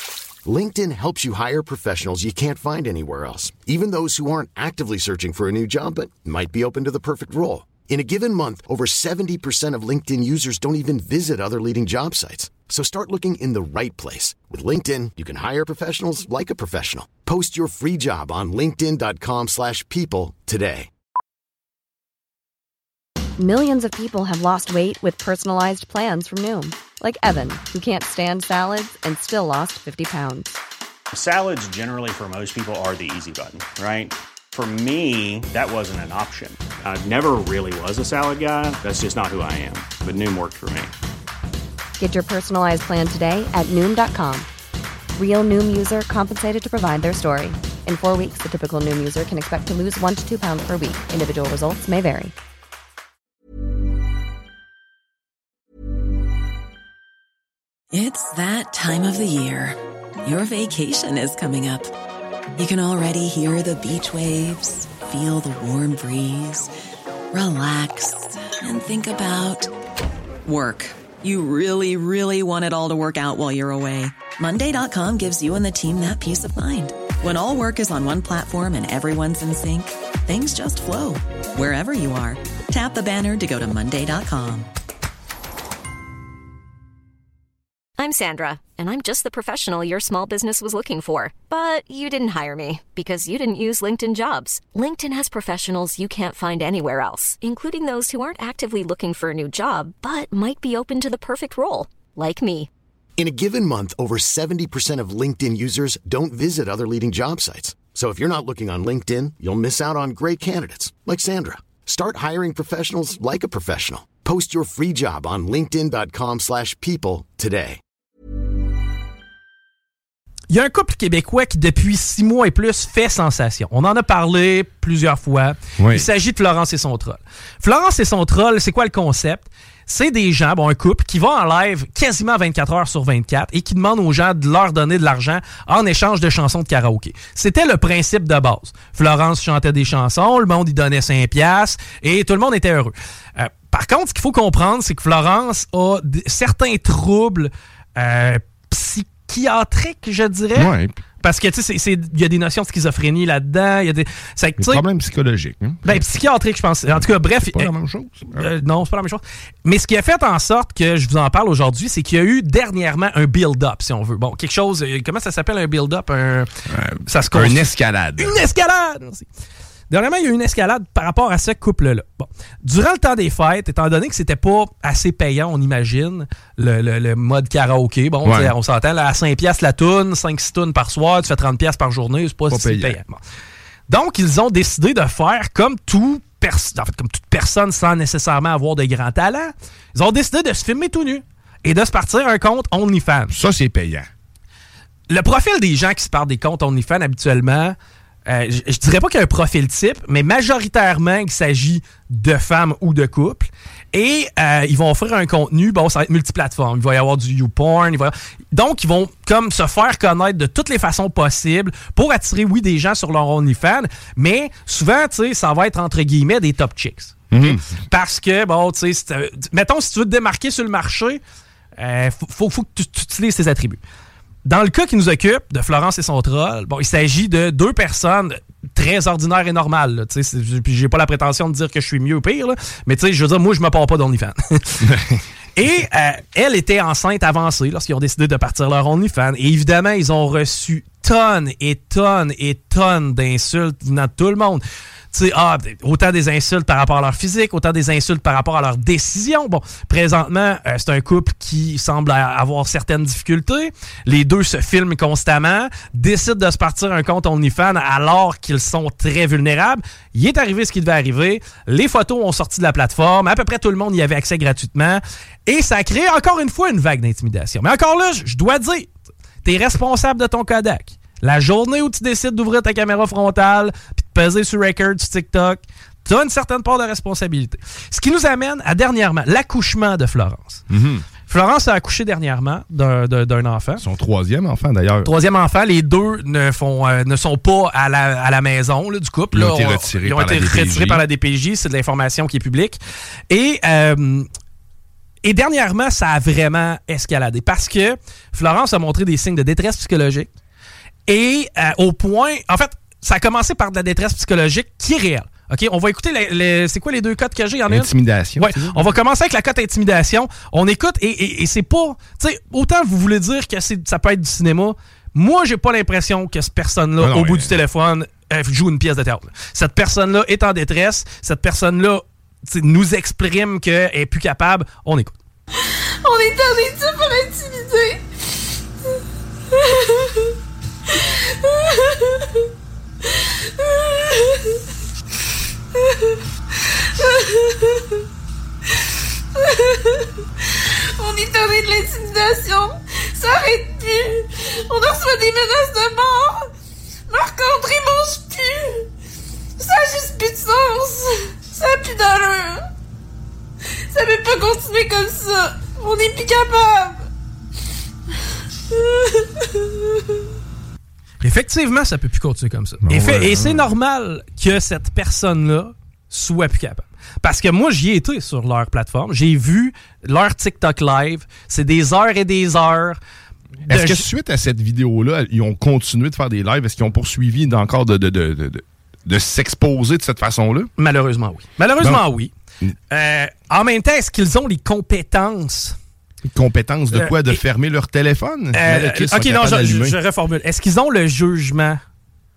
LinkedIn helps you hire professionals you can't find anywhere else, even those who aren't actively searching for a new job but might be open to the perfect role. In a given month, over 70% of LinkedIn users don't even visit other leading job sites. So start looking in the right place. With LinkedIn, you can hire professionals like a professional. Post your free job on linkedin.com slash people today. Millions of people have lost weight with personalized plans from Noom. Like Evan, who can't stand salads and still lost 50 pounds. Salads generally for most people are the easy button, right? For me, that wasn't an option. I never really was a salad guy. That's just not who I am. But Noom worked for me. Get your personalized plan today at Noom.com. Real Noom user compensated to provide their story. In four weeks, the typical Noom user can expect to lose one to two pounds per week. Individual results may vary. It's that time of the year. Your vacation is coming up. You can already hear the beach waves, feel the warm breeze, relax, and think about work. You really, really want it all to work out while you're away. Monday.com gives you and the team that peace of mind. When all work is on one platform and everyone's in sync, things just flow wherever you are. Tap the banner to go to Monday.com. I'm Sandra, and I'm just the professional your small business was looking for. But you didn't hire me because you didn't use LinkedIn jobs. LinkedIn has professionals you can't find anywhere else, including those who aren't actively looking for a new job but might be open to the perfect role, like me. In a given month, over 70% of LinkedIn users don't visit other leading job sites. So if you're not looking on LinkedIn, you'll miss out on great candidates like Sandra. Start hiring professionals like a professional. Post your free job on linkedin.com/people today. Il y a un couple québécois qui, depuis six mois et plus, fait sensation. On en a parlé plusieurs fois. Oui. Il s'agit de Florence et son troll. Florence et son troll, c'est quoi le concept? C'est des gens, bon, un couple, qui vont en live quasiment 24 heures sur 24 et qui demandent aux gens de leur donner de l'argent en échange de chansons de karaoké. C'était le principe de base. Florence chantait des chansons, le monde y donnait 5 piastres et tout le monde était heureux. Euh, par contre, ce qu'il faut comprendre, c'est que Florence a certains troubles euh, psychiatriques, je dirais. Ouais. Parce que, tu sais, il y a des notions de schizophrénie là-dedans. Il y a des. que, Des problèmes psychologiques. hein? ben, psychiatrique, je pense. En tout cas, bref. C'est pas la euh, même chose. euh, non, c'est pas la même chose. Mais ce qui a fait en sorte que je vous en parle aujourd'hui, c'est qu'il y a eu dernièrement un build-up, si on veut. Bon, quelque chose. euh, Comment ça s'appelle un build-up? Un, ça se Une escalade. Une escalade! Merci. Dernièrement, il y a eu une escalade par rapport à ce couple-là. Bon. Durant le temps des fêtes, étant donné que c'était pas assez payant, on imagine, le, le- le mode karaoké, bon, Ouais. on s'entend, à 5 piastres la toune, 5-6 tounes par soir, tu fais 30 piastres par journée, c'est pas, Pas si payant. payant. Bon. Donc, ils ont décidé de faire comme tout en fait, comme toute personne sans nécessairement avoir de grands talents. Ils ont décidé de se filmer tout nu et de se partir un compte OnlyFans. Ça, c'est payant. Le profil des gens qui se partent des comptes OnlyFans habituellement, euh, je je dirais pas qu'il y a un profil type, mais majoritairement, il s'agit de femmes ou de couples. Et euh, ils vont offrir un contenu, bon, ça va être multiplateforme. Il va y avoir du YouPorn. Il va... Donc, ils vont comme se faire connaître de toutes les façons possibles pour attirer, oui, des gens sur leur OnlyFans, mais souvent, tu sais, ça va être entre guillemets des top chicks. Mhm. Parce que, bon, tu sais, euh, mettons, si tu veux te démarquer sur le marché, euh, faut, faut, faut que tu, tu utilises tes attributs. Dans le cas qui nous occupe, de Florence et son troll, bon, il s'agit de deux personnes très ordinaires et c'est- Puis j'ai pas la prétention de dire que je suis mieux ou pire, là, mais tu sais, je veux dire, moi, je me pars pas d'OnlyFans. Et euh, elle était enceinte avancée lorsqu'ils ont décidé de partir leur OnlyFans. Et évidemment, ils ont reçu tonnes et tonnes et tonnes d'insultes venant de tout le monde. Sais, ah, autant des insultes par rapport à leur physique, autant des insultes par rapport à leur décision. Bon, présentement, euh, c'est un couple qui semble avoir certaines difficultés. Les deux se filment constamment, décident de se partir un compte OnlyFans alors qu'ils sont très vulnérables. Il est arrivé ce qui devait arriver. Les photos ont sorti de la plateforme. À peu près tout le monde y avait accès gratuitement. Et ça a créé encore une fois une vague d'intimidation. Mais encore là, je- dois dire, tu es responsable de ton Kodak. La journée où tu décides d'ouvrir ta caméra frontale peser sur record sur TikTok, tu as une certaine part de responsabilité. Ce qui nous amène à dernièrement l'accouchement de Florence. Florence a accouché dernièrement d'un enfant. Son troisième enfant, d'ailleurs. Troisième enfant. Les deux ne, font, euh, ne sont pas à la, à la maison du couple. Ils ont été retirés, ils ont par, été la retirés par la DPJ. C'est de l'information qui est publique. Et... Euh, et dernièrement, ça a vraiment escaladé parce que Florence a montré des signes de détresse psychologique. Et euh, au point, en fait, ça a commencé par de la détresse psychologique qui est réelle. OK, on va écouter les, c'est quoi les deux codes que j'ai? Il y en a Intimidation. Ouais, on va commencer avec la cote intimidation. On écoute et, et, c'est pas, tu sais, autant vous voulez dire que ça peut être du cinéma, moi j'ai pas l'impression que cette personne-là, au bout du téléphone, joue une pièce de théâtre. Cette personne-là est en détresse. Cette personne-là nous exprime qu'elle est plus capable. On écoute. On est en train pour intimider. On est en de l'intimidation. Ça arrête plus. On reçoit des menaces de mort. Marc-André mange plus. Ça a juste plus de sens. Ça a plus d'allure. Ça peut pas continuer comme ça. On est plus capable. Effectivement, ça peut plus continuer comme ça. et, c'est normal que cette personne-là soit plus capable. Parce que moi, j'y ai été sur leur plateforme. J'ai vu leur TikTok live. C'est des heures et des heures. Est-ce que suite à cette vidéo-là, ils ont continué de faire des lives? Est-ce qu'ils ont poursuivi encore de, de, de, de s'exposer de cette façon-là? Malheureusement, oui. Malheureusement, oui. Euh, en même temps, est-ce qu'ils ont les compétences? Les compétences de euh, quoi? de fermer leur téléphone? Euh, ok, non, je, je reformule. Est-ce qu'ils ont le jugement